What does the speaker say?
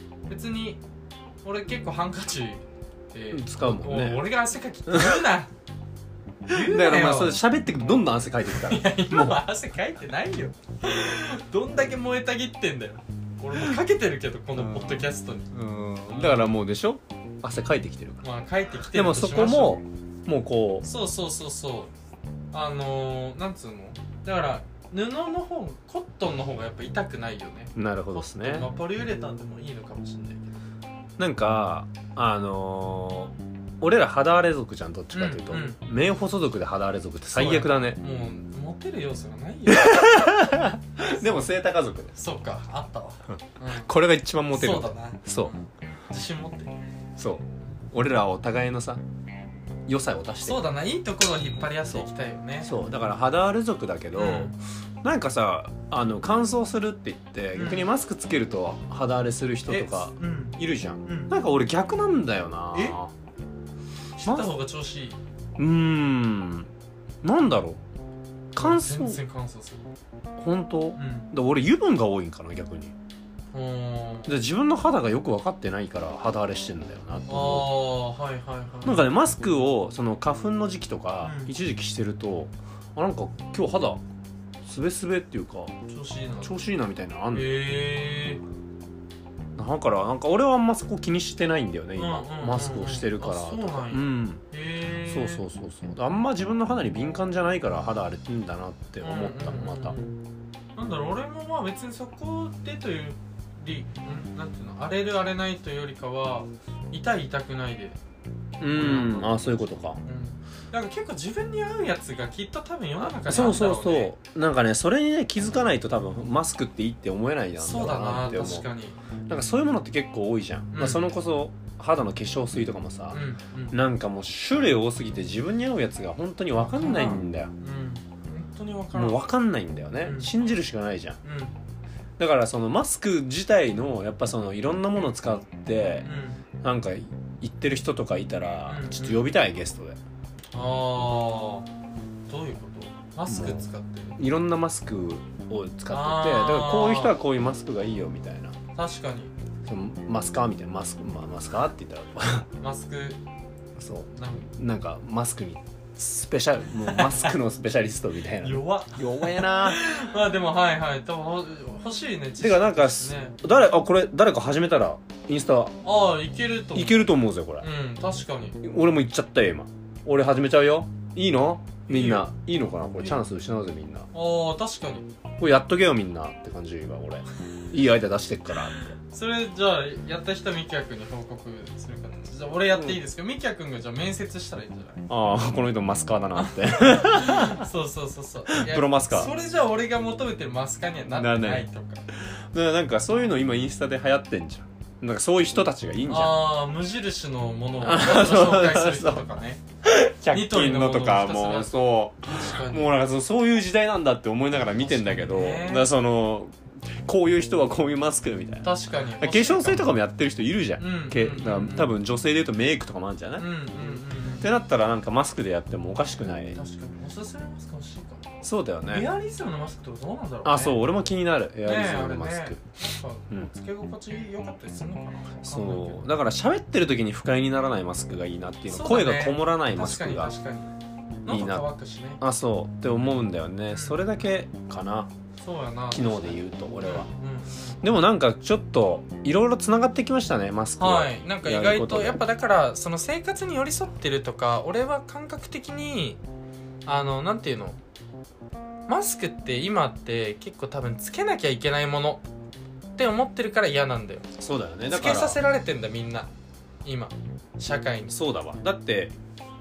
別に俺結構ハンカチで使うもんねお俺が汗かきって言うな 言うなだよからまあそれ喋ってくとどんどん汗かいてくから 今は汗かいてないよどんだけ燃えたぎってんだよ俺もかけてるけどこのポッドキャストにうんだからもうでしょ汗かいてきてるからまあ帰ってきてでるもとそしこましょももうこうそうそうそうそうあのー、なんつうのだから布の方コットンの方がやっぱ痛くないよねうなるほどですコットンまあねポリウレタンでもいいのかもしれないなんかあのー俺ら肌荒れ族じゃんどっちかというと、うん面細族で肌荒れ族って最悪だねけどもうモテる要素がない よでもセータ家族でそうかあったわ、うんうこれが一番んモテるそうだなそう自信持ってそう俺らはお互いのさ良さを出してそうだないいところを引っ張り合っていきたいよねそうだから肌荒れ族だけど、うんなんかさあの乾燥するって言って逆にマスクつけると肌荒れする人とかえうんいるじゃん、うんなんか俺逆なんだよなえ知った方が調子いいうーんなんだろう乾全燥然乾燥する本当うんだ俺油分が多いんかな逆にうーんで自分の肌がよく分かってないから肌荒れしてんだよなあと思うあはいはいはいなんかねマスクをその花粉の時期とか、うん一時期してるとあなんか今日肌すべすべっていうか調子いいな調子いいなみたいなのあんの、へえだからなんか俺はあんまそこ気にしてないんだよね今、うんうんうんうんマスクをしてるからあそうとなんかやうんへえそうそうそうそうあんま自分の肌に敏感じゃないから肌荒れてんだなって思ったのまた、うんうんうんなんだろう俺もまあ別にそこでというよりんなんていうの荒れる荒れないというよりかは痛い痛くないでうん、あそういうことかうんなんか結構自分に合うやつがきっと多分世の中にあるんだろそううねそうそうなんかねそれにね気づかないと多分マスクっていいって思えないなんだそろううだななって思う確かになんかそういうものって結構多いじゃん、んまあ、そのこそ肌の化粧水とかもさう、んうんなんかもう種類多すぎて自分に合うやつが本当に分かんないんだようん本当に分からもんう分かんないんだよね、うん信じるしかないじゃんうんうんだからそのマスク自体のやっぱそのいろんなものを使ってなんか言ってる人とかいたらうんうんちょっと呼びたいゲストでああどういうことマスク使ってるいろんなマスクを使っててだあーからこういう人はこういうマスクがいいよみたいな確かにそのマスカーみたいなマスク、まあ、マスカーって言ったらマスクそなんうなんかマスクにスペシャルもうマスクのスペシャリストみたいな弱っ弱えなまあでもはいはい多分ほ欲しいね知識 てかなんか、ね誰あこれ誰か始めたらインスタああいけると思ういけると思うぜこれ、うん確かに俺も行っちゃったよ今俺始めちゃうよいいのみんいいなよいいのかなこいいよれチャンス失うぜみんなああ確かにこれやっとけよみんなって感じ今俺いいアイデア出してっからってそれじゃあやった人みきやくんに報告する形じゃあ俺やっていいですけどみきやくんがじゃあ面接したらいいんじゃああこの人マスカーだなっ てないそうそうそうそういやプロマスカーそれじゃあ俺が求めてるマスカにはなってないとかなんかそういうの今インスタで流行ってんじゃんなんかそういう人たちがいいんじゃんああ無印のも のをあそう紹介する人とかね100均のとかニトリのものをひもうたすそ確かうにもうなんかそうそういう時代なんだって思いながら見てんだけど、確かにねだからそのこういう人はこういうマスクみたいな確かに化粧水とかもやってる人いるじゃん、うんけうんだから多分女性で言うとメイクとかもあるんじゃない、うんうんっうんうんてなったらなんかマスクでやってもおかしくない確かにおすすめマスク欲しいかそうだよな、エねアリズムのマスクとかどうなんだろう、ね、あそうう俺も気になるエアリズムのねマスク、なうんかんつけ心地良かったりするのかなそうだだから喋ってる時に不快にならないマスクがいいなっていうのそうだね声がこもらないマ確スかクにが確かにいいな喉乾くしねあそうって思うんだよねそれだけかなそうやな昨日でう言うと俺はうでもなんかちょっといろいろつながってきましたねマスクん、ははいなんか意やる外ことでやっぱだからその生活に寄り添ってるとか俺は感覚的にあのなんていうのマスクって今って結構多分つけなきゃいけないものって思ってるから嫌なんだよそうだよねだつからけさせられてんだみんな今社会にそうだわだって